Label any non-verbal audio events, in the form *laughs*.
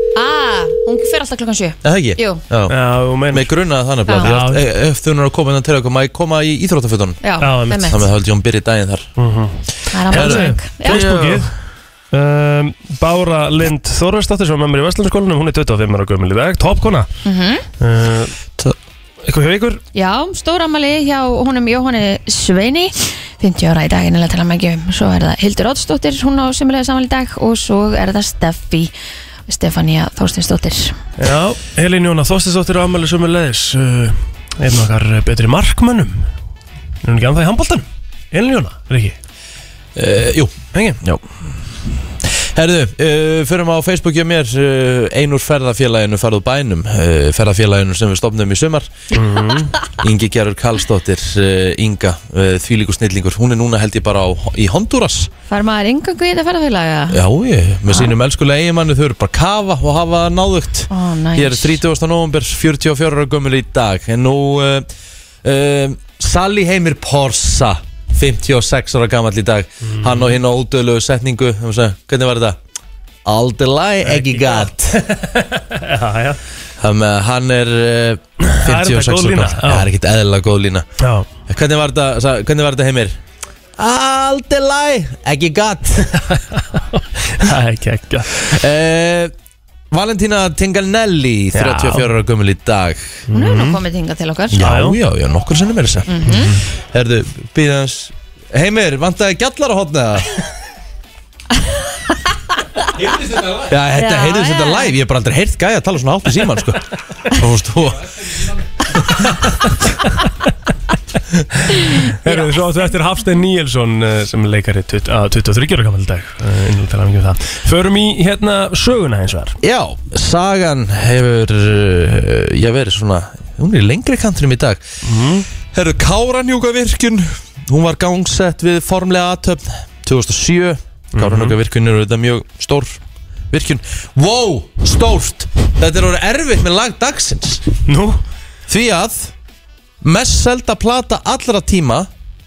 Ah, hún fer alltaf klokkan 7 Er það ekki? Jú. Já. Já, þú Með meinar grunnaði þannig að Já. ef, ef þau eru að koma innan til okkur, maður koma í íþróttafutunum Já, Já, einmitt. Mhm. einmitt. Þannig að það höldi Jón byrja daginn þar Það er Herðu, afmælisdag. Já. Facebookið Um, Bára Lind Þorvarsdóttir sem er með mér í Vestlandskólanum, hún er 25 ára gömul í dag, topkona mm Mhm. Uh, -hmm. T- Eitthvað hjá ykkur? Já, stóramali hjá honum Jóhanni Sveini 50 ára í dag innlega til að maður gefum svo er það Hildur Oddsdóttir, hún á sumulega samanlega í dag og svo er það Steffi Stefania Þórstinsdóttir Já, Elin Jóna Þorstinsdóttir á afmæli sömulegis uh, einn okkar betri markmönnum er hún ekki annað í handbóltan? Elin Jóna, er ekki? uh, Jú, Engin? Já Herðu, uh, förum á Facebooki og mér uh, Einur ferðafélaginu farðu bænum uh, Ferðafélaginu sem við stopnum í sumar Ingi Gerur Karlsdóttir uh, Inga, uh, þvílíku snillingur Hún er núna held ég bara á, í Honduras Fær maður yngangu í þetta ferðarfélaga? Já, ég, með sínum elskulega eiginmannu Þau eru bara að kafa og hafa það náðugt Ó, næs. Ég er 30. november, 44 ára gömul í dag En nú uh, uh, Sally Heimir Porsa 56 ára gamall í dag Mm. Hann og hinn á ódöðlegu setningu um sem, Hvernig var þetta? Aldrei ekki gatt *laughs* Já, já, Hann er uh, Það er 56 þetta góð ára lína, já. gamall Það er ekkit eðlilega góð lína já Hvernig var þetta, sa- hvernig var þetta Heimir? Aldrei ekki gatt *laughs* Það er ekki ekki Eh, Valentína Tinganelli Já. 34 ára gömul í dag Hún hefur nú komið hingað til okkar Mhm. Já, já. Mhm. já, já nokkur sinnum er þess Mm. að Herðu, býða hans Heimir, vantaði gjallar að hotna það? Já, þetta Já, heyrðist þetta já. live, ég hef bara aldrei heyrt gæja að tala svona hátt í *laughs* síman sko. Þú veist, þú *laughs* Erum við svo áttu eftir Hafstein Níelsson eh, sem er leikari tut- að 23 ára gammal í dag eh, innan til að mikið það Förum í hérna söguna eins og þar Já, sagan hefur uh, ég verið svona hún er í lengri kantinum í dag Mhm. Herðu, Káranjúkavirkjun hún var gangsett við formlega aðtöfn 2007 Mhm. Káranjúkavirkjun eru þetta mjög stór virkjun Wow, stórt! Þetta er orðið erfitt með lag dagsins Nú, því að mest selda plata allra tíma